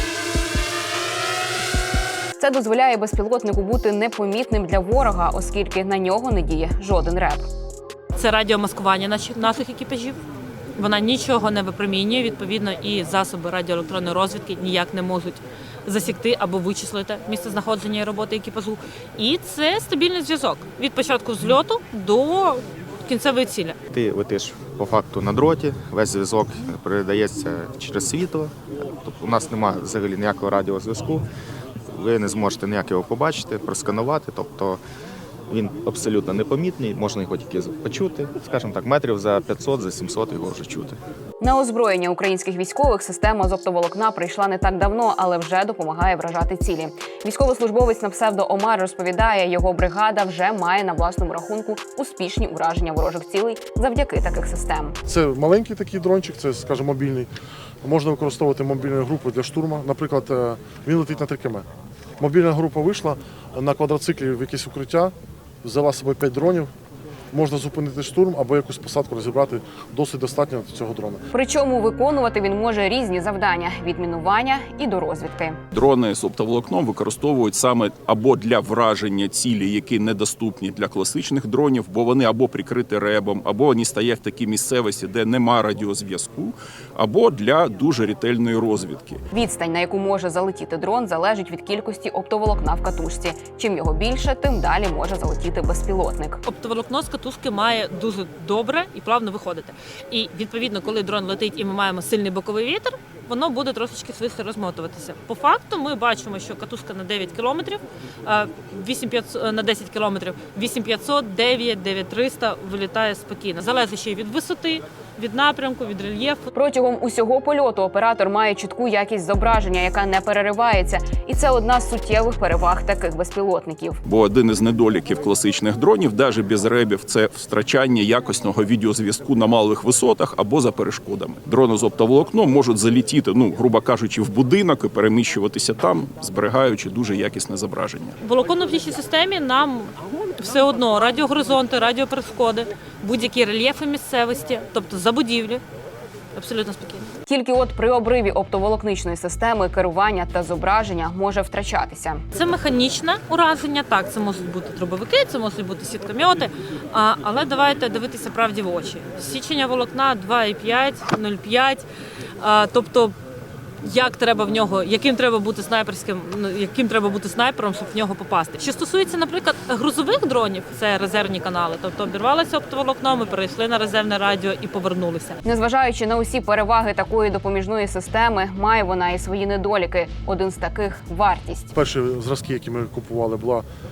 Це дозволяє безпілотнику бути непомітним для ворога, оскільки на нього не діє жоден реп. Це радіомаскування наших екіпажів. Вона нічого не випромінює. Відповідно, і засоби радіоелектронної розвідки ніяк не можуть засікти або вичислити місце знаходження і роботи екіпажу. І це стабільний зв'язок від початку зльоту до кінцевої цілі. Ти летиш по факту на дроті, весь зв'язок передається через світло. Тобто у нас немає взагалі ніякого радіозв'язку. Ви не зможете ніяк його побачити, просканувати. Тобто він абсолютно непомітний, можна його тільки почути. Скажімо так, метрів за 500, за 700 його вже чути. На озброєння українських військових система з оптоволокна прийшла не так давно, але вже допомагає вражати цілі. Військовослужбовець на псевдо Омар розповідає, його бригада вже має на власному рахунку успішні ураження ворожих цілей завдяки таких систем. Це маленький такий дрончик, це, скажімо, мобільний. Можна використовувати мобільну групу для штурму. Наприклад, е, він летить на 3 км. Мобільна група вийшла на квадроциклі в якесь укриття, взяла з собою 5 дронів. Можна зупинити штурм або якусь посадку розібрати досить достатньо цього дрона. Причому виконувати він може різні завдання від мінування і до розвідки. Дрони з оптоволокном використовують саме або для враження цілі, які недоступні для класичних дронів, бо вони або прикриті ребом, або вони стоять в такій місцевості, де нема радіозв'язку, або для дуже ретельної розвідки. Відстань, на яку може залетіти дрон, залежить від кількості оптоволокна в катушці. Чим його більше, тим далі може залетіти безпілотник. Оптоволокно з катушки має дуже добре і плавно виходити. І відповідно, коли дрон летить і ми маємо сильний боковий вітер, воно буде трошечки швидше розмотуватися. По факту, ми бачимо, що катушка на 9 кілометрів, а 8500 на 10 кілометрів 8500, 9, 9300 вилітає спокійно. Залежить ще й від висоти, від напрямку, від рельєфу. Протягом усього польоту оператор має чітку якість зображення, яка не переривається, і це одна з суттєвих переваг таких безпілотників. Бо один із недоліків класичних дронів, навіть без ребів, це втрачання якісного відеозв'язку на малих висотах або за перешкодами. Дрони з оптоволокном можуть залітіти, ну грубо кажучи, в будинок і переміщуватися там, зберігаючи дуже якісне зображення. В волоконно-оптичній системі нам все одно радіогоризонти, радіоперешкоди, будь-які рельєфи місцевості, тобто забудівлі. Абсолютно спокійно. Тільки от при обриві оптоволокничної системи керування та зображення може втрачатися. Це механічне ураження. Так, це можуть бути дробовики, це можуть бути сіткомьоти. А, але давайте дивитися правді в очі. Січення волокна 2,5, 0,5. А, тобто, як треба в нього, яким треба бути снайперським, ну, яким треба бути снайпером, щоб в нього попасти. Що стосується, наприклад, грузових дронів, це резервні канали. Тобто обірвалося оптоволокно, ми перейшли на резервне радіо і повернулися. Незважаючи на усі переваги такої допоміжної системи, має вона і свої недоліки. Один з таких вартість. Перші зразки, які ми купували, була